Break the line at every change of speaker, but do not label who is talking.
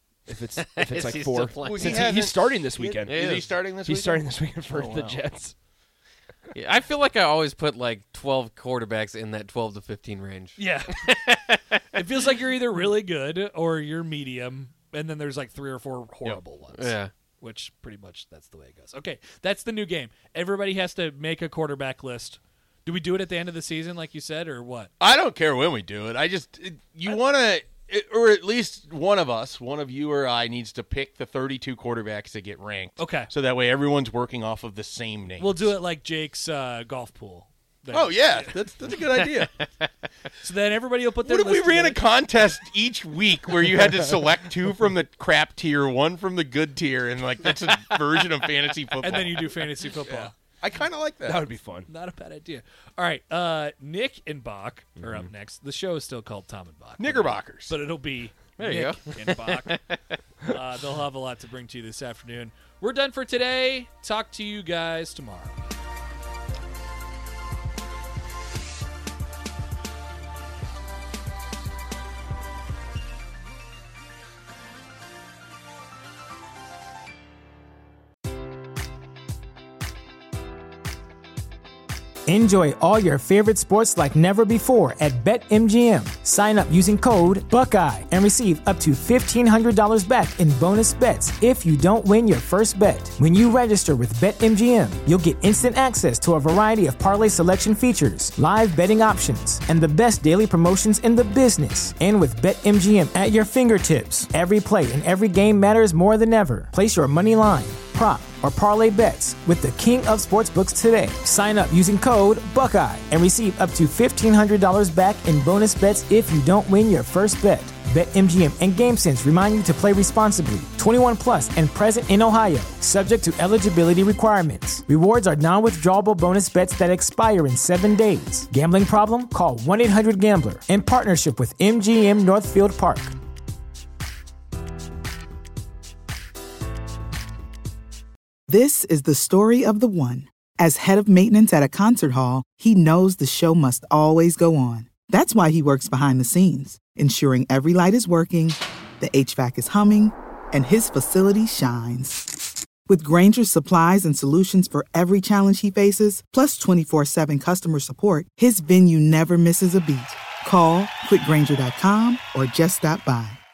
If it's if
Is
it's
he
like
still
four,
playing?
Well, he
since he
hasn't-
he's starting this weekend.
Is he starting this
He's
weekend?
starting this weekend for
Oh,
the
wow.
Jets.
Yeah, I feel like I always put like 12 quarterbacks in that 12 to 15 range.
yeah. it feels like you're either really good or you're medium, and then there's like three or four horrible ones.
Yeah.
Which pretty much that's the way it goes. Okay, that's the new game. Everybody has to make a quarterback list. Do we do it at the end of the season, like you said, or what?
I don't care when we do it. I just it, you want to, or at least one of us, one of you or I, needs to pick the 32 quarterbacks that get ranked.
Okay.
So that way everyone's working off of the same name.
We'll do it like Jake's uh, golf pool. Then.
Oh yeah, that's that's a good idea.
So then everybody will put their
what if we
list
ran a
together.
contest each week where you had to select two from the crap tier, one from the good tier, and like that's a version of fantasy football?
and then you do fantasy football.
I kind of like that.
That would be fun.
Not a bad idea. All right, uh, Nick and Bach are up next. The show is still called Tom and Bach,
Knickerbockers.
but it'll be
There you
Nick and Bach. Uh, they'll have a lot to bring to you this afternoon. We're done for today. Talk to you guys tomorrow.
Enjoy all your favorite sports like never before at BetMGM. Sign up using code Buckeye and receive up to $1,500 back in bonus bets if you don't win your first bet. When you register with BetMGM, you'll get instant access to a variety of parlay selection features, live betting options, and the best daily promotions in the business. And with BetMGM at your fingertips, every play and every game matters more than ever. Place your money line prop, or parlay bets with the king of sportsbooks today. Sign up using code Buckeye and receive up to $1,500 back in bonus bets if you don't win your first bet. BetMGM and GameSense remind you to play responsibly, 21 plus and present in Ohio, subject to eligibility requirements. Rewards are non withdrawable bonus bets that expire in seven days. Gambling problem? Call 1 800 Gambler in partnership with MGM Northfield Park.
This is the story of the one. As head of maintenance at a concert hall, he knows the show must always go on. That's why he works behind the scenes, ensuring every light is working, the HVAC is humming, and his facility shines. With Granger's supplies and solutions for every challenge he faces, plus 24 7 customer support, his venue never misses a beat. Call quickgranger.com or just stop by.